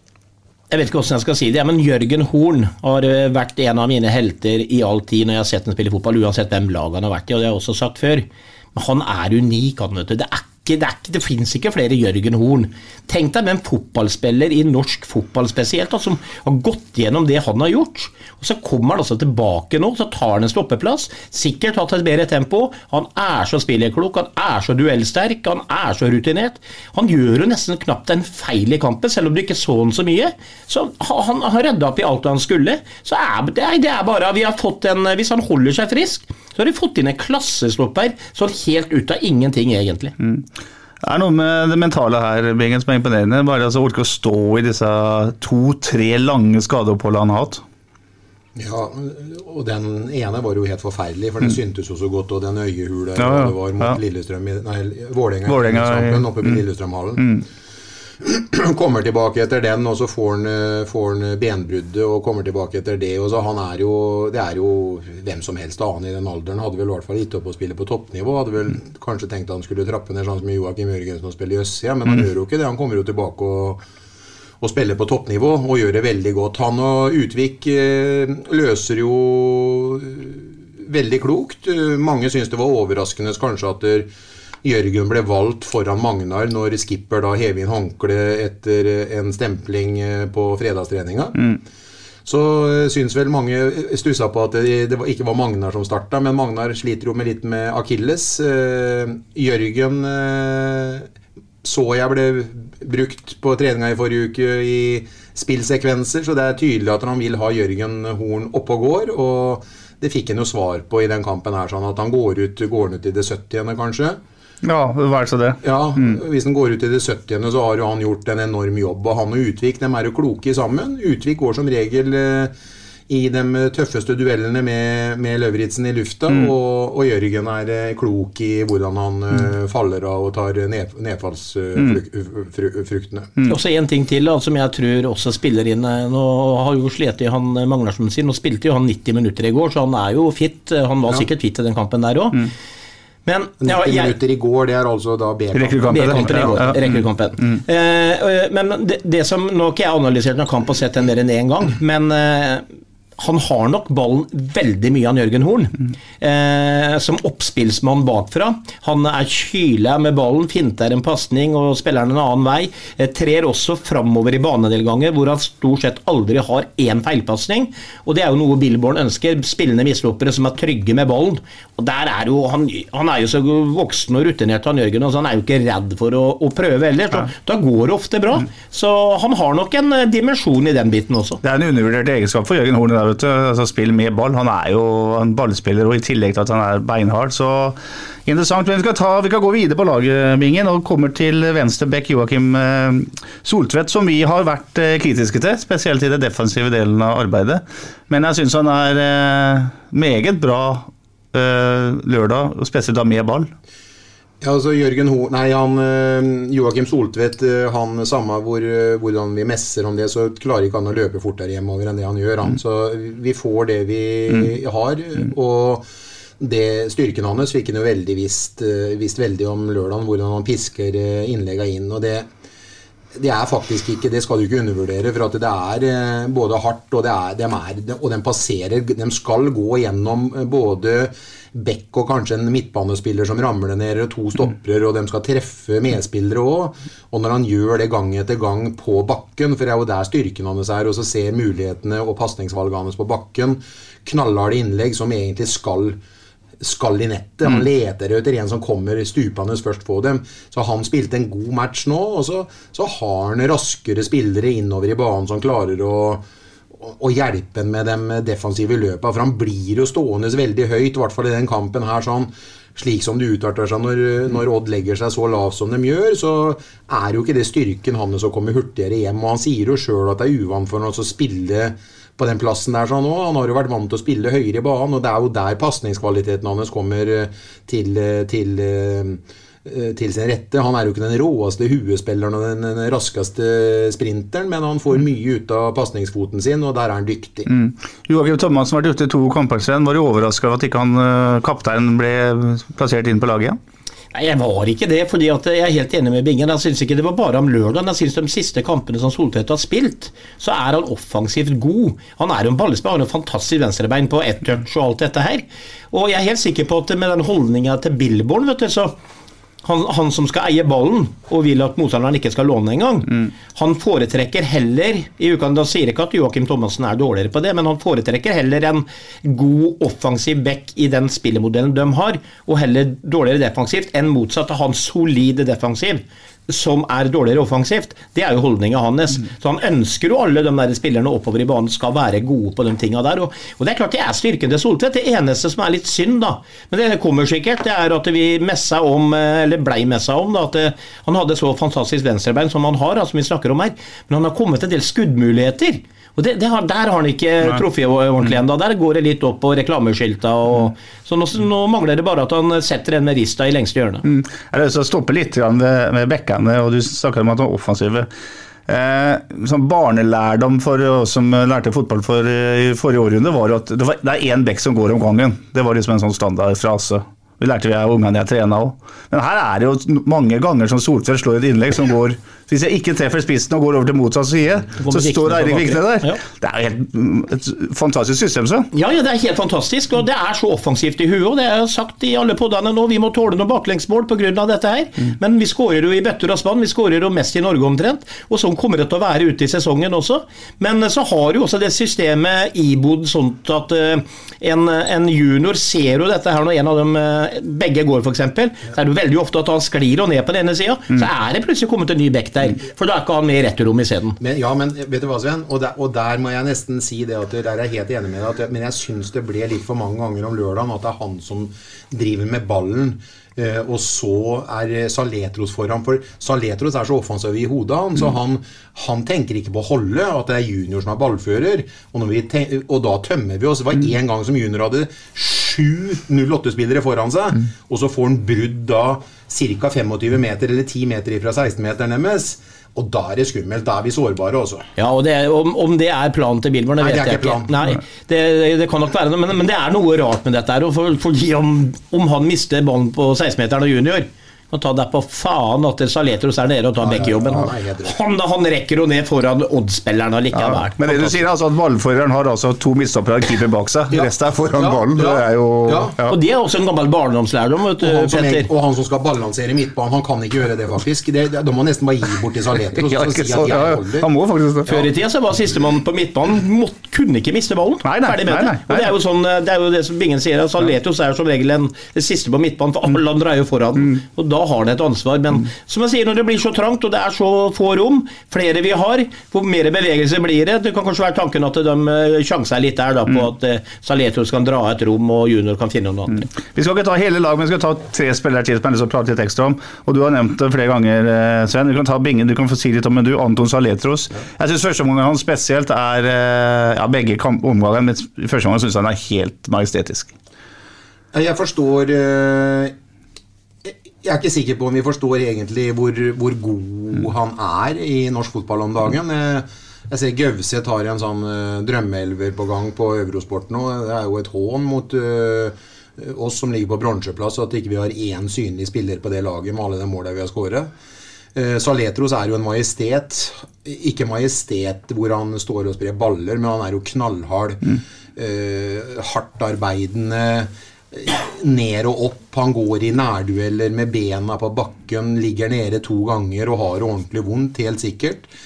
jeg vet ikke hvordan jeg skal si det, men Jørgen Horn har vært en av mine helter i all tid når jeg har sett ham spille fotball, uansett hvem lag han har vært i, og det har jeg også sagt før. Men han er unik, han, vet du. Det er ikke, det, ikke, det finnes ikke flere Jørgen Horn. Tenk deg med en fotballspiller i norsk fotball spesielt, som har gått gjennom det han har gjort. Og Så kommer han altså tilbake nå, så tar han en stoppeplass. Sikkert hatt et bedre tempo. Han er så spillerklok, han er så duellsterk, han er så rutinert. Han gjør jo nesten knapt en feil i kampen, selv om du ikke så han så mye. Så Han har redda opp i alt han skulle. Så er, det, er, bare vi har fått en, Hvis han holder seg frisk, så har de fått inn en klassestopper sånn helt ut av ingenting, egentlig. Mm. Det er noe med det mentale her Bingen, som er imponerende. Bare altså orke å stå i disse to-tre lange skadeoppholdene han har hatt. Ja, og den ene var jo helt forferdelig, for den mm. syntes jo så godt. Og den øyehula ja, ja, det var mot ja. Lillestrøm Nei, Vålerenga oppe på mm. Lillestrømhallen. Mm. kommer tilbake etter den, og så får han, eh, får han benbruddet og kommer tilbake etter det. og så han er jo, Det er jo hvem som helst annen i den alderen. Hadde vel i hvert fall gitt opp å spille på toppnivå. Hadde vel kanskje tenkt han skulle trappe ned sånn som Joakim Jørgensen og spille i Østsida, men han mm. gjør jo ikke det. Han kommer jo tilbake og, og spiller på toppnivå og gjør det veldig godt. Han og Utvik eh, løser jo veldig klokt. Mange syns det var overraskende kanskje at Jørgen ble valgt foran Magnar når skipper da hev inn håndkleet etter en stempling eh, på fredagstreninga. Mm. Så eh, syns vel mange stussa på at det, det ikke var Magnar som starta, men Magnar sliter jo med litt med akilles. Eh, Jørgen så jeg ble brukt på treninga i forrige uke i spillsekvenser, så det er tydelig at han vil ha Jørgen Horn oppe og går. og det fikk han jo svar på i den kampen her, sånn at han går ut, går ut i det 70. kanskje. Ja, vær så det. Ja, mm. Hvis han går ut i det 70., så har jo han gjort en enorm jobb. Og han og Utvik de er jo kloke sammen. Utvik går som regel eh, i de tøffeste duellene med, med Løvritsen i lufta, mm. og, og, Jørgen er eh, klok i hvordan han eh, mm. faller av og tar ned, nedfallsfruktene. Mm. mm. Også en ting til da, som jeg tror også spiller inn. Nå har jo slitt han Magnarsson sin, og spilte jo han 90 minutter i går, så han er jo fit. Han var ja. sikkert fit i den kampen der òg. Men, 90 ja, jeg, minutter i går, det er altså da B-kampen. Mm. Uh, men det, det, som Nå har ikke jeg analysert noen kamp og sett den mer enn én gang, men uh, han har nok ballen veldig mye av Jørgen Horn. Eh, som oppspillsmann bakfra. Han er kyla med ballen, finter en pasning og spiller den en annen vei. Eh, trer også framover i banedelganger, hvor han stort sett aldri har én feilpasning. Og det er jo noe Billborn ønsker. Spillende misloppere som er trygge med ballen. Og der er jo, Han, han er jo så voksen og rutinert, han Jørgen, så han er jo ikke redd for å, å prøve heller. Så da går det ofte bra. Så han har nok en eh, dimensjon i den biten også. Det er en undervurdert egenskap for Jørgen Horn. Der, vet du. Altså, spill med ball. Han er jo en ballspiller, og i tillegg til at han er beinhard, så interessant. Men vi skal, ta, vi kan gå videre på laget, og kommer til venstre back Joakim eh, Soltvedt, som vi har vært eh, kritiske til, spesielt i det defensive delen av arbeidet. Men jeg syns han er eh, meget bra lørdag, spesielt da med ball. Ja, altså Jørgen Ho Nei, han øh, Joakim Soltvedt, øh, han samme hvor, øh, hvordan vi messer om det, så klarer ikke han å løpe fortere hjemover enn det han gjør. Han. Så vi får det vi har. Og det styrken hans fikk han jo veldig visst, visst veldig om lørdagen, hvordan han pisker innlegga inn. og det det er faktisk ikke, det skal du ikke undervurdere. For at det er eh, både hardt og det er, de er, og de passerer De skal gå gjennom eh, både bekk og kanskje en midtbanespiller som ramler ned, og to stoppere, og de skal treffe medspillere òg. Og når han gjør det gang etter gang på bakken, for det er jo der styrken hans er, og så ser mulighetene og pasningsvalgene hans på bakken, knallharde innlegg som egentlig skal skal i nettet. Han leter etter en som kommer stupende først på dem. Så han spilte en god match nå, og så, så har han raskere spillere innover i banen som klarer å, å, å hjelpe ham med de defensive løpa. For han blir jo stående veldig høyt, i hvert fall i den kampen her. sånn slik som det utarter seg når, når Odd legger seg så lavt som de gjør, så er jo ikke det styrken hans å komme hurtigere hjem. Og han sier jo sjøl at det er uvant for ham å spille på den plassen der sånn også. Han har jo vært vant til å spille høyere i banen, og det er jo der pasningskvaliteten hans kommer eh, til, til, eh, til sin rette. Han er jo ikke den råeste huespilleren og den, raskeste sprinteren, men han får mye ut av pasningsfoten sin, og der er han dyktig. Mm. Joakim Thomassen har vært ute i to kamper. Var du overraska over at ikke han eh, kapteinen ble plassert inn på laget igjen? Nei, Jeg var ikke det, fordi at jeg er helt enig med Bingen. Jeg syns ikke det var bare om lørdagen. Jeg synes De siste kampene som Soltvedt har spilt, så er han offensivt god. Han er jo en ballespiller, har en fantastisk venstrebein på ett touch og alt dette her. Og jeg er helt sikker på at med den holdninga til Billborn, vet du, så han, han, som skal eie ballen og vil at motstanderen ikke skal låne engang, mm. han foretrekker heller i uka, Da sier jeg ikke at Joakim Thomassen er dårligere på det, men han foretrekker heller en god offensiv back i den spillemodellen de har, og heller dårligere defensivt enn motsatt av han solide defensiv som er dårligere offensivt. Det er jo holdninga hans. Mm. Så han ønsker jo alle de der spillerne oppover i banen skal være gode på de tinga der. Og, og, det er klart det er styrken til Soltvedt. Det eneste som er litt synd, da, men det kommer sikkert, det er at vi messa om, eller blei messa om, da, at det, han hadde så fantastisk venstrebein som han har, som vi snakker om her, men han har kommet en del skuddmuligheter. Og det, det har, Der har han ikke truffet ordentlig ennå. Der går det litt opp på reklameskilta. Og, så nå, nå, mangler det bare at han setter en med rista i lengste hjørne. Mm. Jeg har lyst til å stoppe litt med, med bekkene, og du snakker om at han er offensive. Eh, sånn barnelærdom for oss som lærte fotball for, i forrige århundre, var at det, var, det er én bekk som går om gangen. Det var liksom en sånn standardfrase. Det lærte vi av ungene jeg trena òg. Men her er det jo mange ganger som Soltvedt slår et innlegg som går Hvis jeg ikke treffer spissen og går over til motsatt side, så står Eirik Vikne der. Ja. Det er jo helt, mm, et fantastisk system, så. Ja, ja, det er helt fantastisk. Og det er så offensivt i huet. og Det er sagt i alle podene nå. Vi må tåle noen baklengsmål pga. dette her. Mm. Men vi skårer jo i bøtter og spann. Vi skårer jo mest i Norge omtrent. Og sånn kommer det til å være ute i sesongen også. Men så har jo også det systemet ibodd sånn at en, en, junior ser jo dette her når en av dem begge går, f.eks., så er det veldig ofte at han sklir og ned på den ene sida. Mm. Så er det plutselig kommet en ny bekk der. For da er ikke han med i returrommet isteden. Ja, men vet du hva, Sven? Og der, og der, må jeg nesten si det at der er jeg helt enig med deg. Men jeg syns det ble litt for mange ganger om lørdagen at det er han som driver med ballen. Uh, og så er Saletros foran. For Saletros er så offensiv i hodet, han, så mm. han, han, tenker ikke på å holde, at det er junior som er ballfører. Og, og da tømmer vi oss. Det var én mm. gang som junior hadde sju 08-spillere foran seg, mm. og så får han brudd da ca. 25 meter eller 10 meter fra 16-meteren deres. Og da er det skummelt. Da er vi sårbare også. Ja, og det, om, om, det er planen til Billborn, det vet jeg ikke. Nei, det, det, kan nok være men, men, det er noe rart med dette. her, for, fordi om, om han mister ballen på 16-meteren og junior Må ta deg på faen at Saletros er nede og tar bekkejobben. ja, ja. Han, han rekker jo ned foran Odd-spillerne likevel. Ja, Men det du sier er altså at ballføreren har altså to midtstoppere og keeper bak seg. Ja. Resten er foran Ja, ballen. Det er jo ja. ja. Og det er også en gammel barndomslærdom, vet du, Og han, som, Petter. og han som skal balansere midtbanen, han kan ikke gjøre det, faktisk. Det, det, da må han nesten bare gi bort til Saletros Ja, si så- ja. Han må faktisk det. Før i tida så var sistemann på midtbanen måtte, kunne ikke miste ballen. Nei, nei, Ferdig med nei, det. nei, Og det er jo sånn, det er jo det som Bingen sier, at Saletros er som regel en, siste på midtbanen, for alle andre er jo foran den. Og da har han et ansvar. Men som jeg sier, når det blir så trangt, og det er så få rom, flere vi har, hvor mer bevegelse blir det. Det kan kanskje være tanken at de eh, sjanser litt der da, på at eh, Saletros kan dra et rom, og junior kan finne noen andre. Vi skal ikke ta hele laget, men vi skal ta tre spillere til som jeg har lyst til å prate litt ekstra om. Og Du har nevnt det flere ganger, eh, Sven. Du kan ta Bingen, du kan få si litt om men du. Anton Saletros. Jeg syns første omgang hans spesielt er ja, begge omgangene, men første omgang syns jeg han er helt majestetisk. Jeg forstår Jeg er ikke sikker på om vi forstår egentlig hvor, hvor god han er i norsk fotball om dagen. Eh, Jeg ser Gauseth har en sånn eh, drømmeelver på gang på Eurosport nå. Det er jo et hån mot uh, oss som ligger på bronseplass, at ikke vi har én synlig spiller på det laget med alle de målene vi har skåret. Uh, Saletros er jo en majestet. Ikke majestet hvor han står og sprer baller, men han er jo knallhard. Eh, hardt arbeidende. Ned og opp. Han går i nærdueller med bena på bakken. Ligger nede to ganger og har ordentlig vondt, helt sikkert.